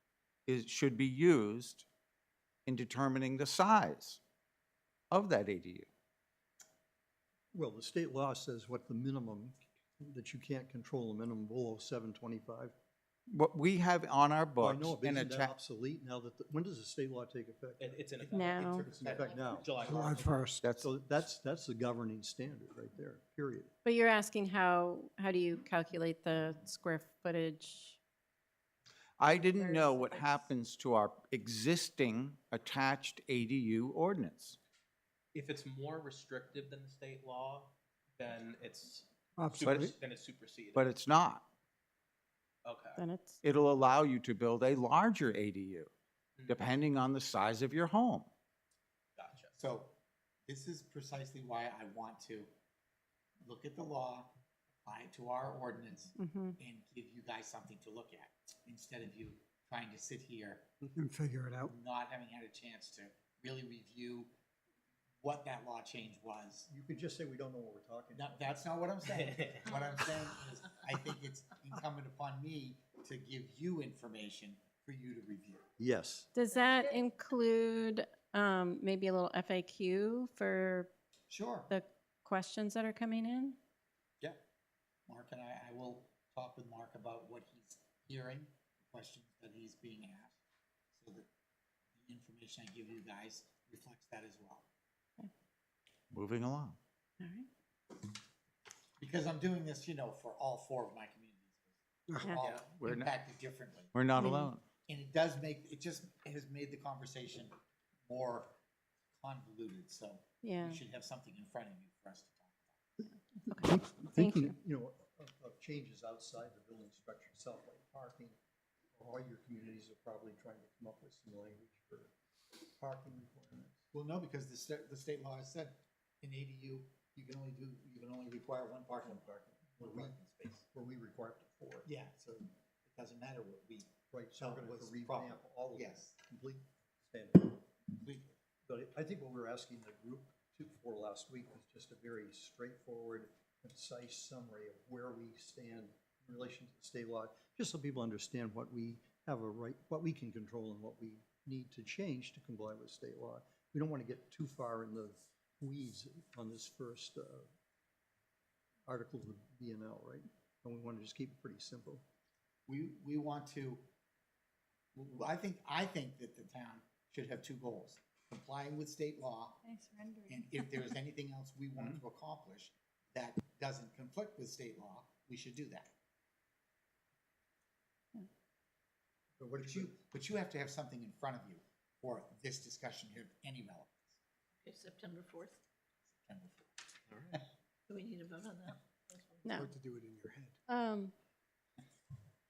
is, should be used in determining the size of that ADU. Well, the state law says what the minimum, that you can't control the minimum below seven twenty-five. What we have on our I books. know, but an isn't that atta- obsolete now that, the- when does the state law take effect? It, it's in effect. No. It's in It's in effect now. July July first. first. That's, So that's, that's the governing standard right there, period. But you're asking how, how do you calculate the square footage? I didn't There's- know what it's- happens to our existing attached ADU ordinance. If it's more restrictive than the state law, then it's, super- Obsolete. then it's superseded. But it's not. Okay. Then it's, It'll allow you to build a larger ADU, depending on the size of your home. Gotcha. So this is precisely why I want to look at the law, apply it to our ordinance, mhm. and give you guys something to look at, instead of you trying to sit here, And figure it out. not having had a chance to really review what that law change was. You could just say we don't know what we're talking No, about. that's not what I'm saying. What I'm saying is, I think it's incumbent upon me to give you information for you to review. Yes, Does that include um, maybe a little FAQ for Sure. the questions that are coming in? Yeah, Mark and I, I will talk with Mark about what he's hearing, questions that he's being asked, so that the information I give you guys reflects that as well. Moving along. All Because I'm doing this, you know, for all four of my communities. Yeah. They're all We're not- impacted differently. We're not Mhm. alone. And it does make, it just has made the conversation more convoluted, so Yeah, you should have something in front of you for us to talk about. okay, thank you. thinking, you know, of, of changes outside the building structure itself, like parking. All your communities are probably trying to come up with some language for parking requirements. Well, no, because the state, the state law has said, in ADU, you can only do, you can only require one parking. Where One we, parking space. where we require up to four. Yeah, so it doesn't matter what we, Right, so we're gonna have to was revamp proper. all of that, yes, complete standard. we, But I- I think what we were asking the group to, for last week was just a very straightforward, concise summary of where we stand in relation to the state law, just so people understand what we have a right, what we can control and what we need to change to comply with state law. We don't want to get too far in the weeds on this first uh, article of the BNL, right? And we want to just keep it pretty simple. we, we want to, w- I think, I think that the town should have two goals. Complying with state law, and if there is anything else we want to accomplish that doesn't conflict with state law, we should do that. But what But you, but you have to have something in front of you for this discussion here, of any relevance. It's September fourth. September fourth. Do we need a vote on that? No. Hard to do it in your head. Um,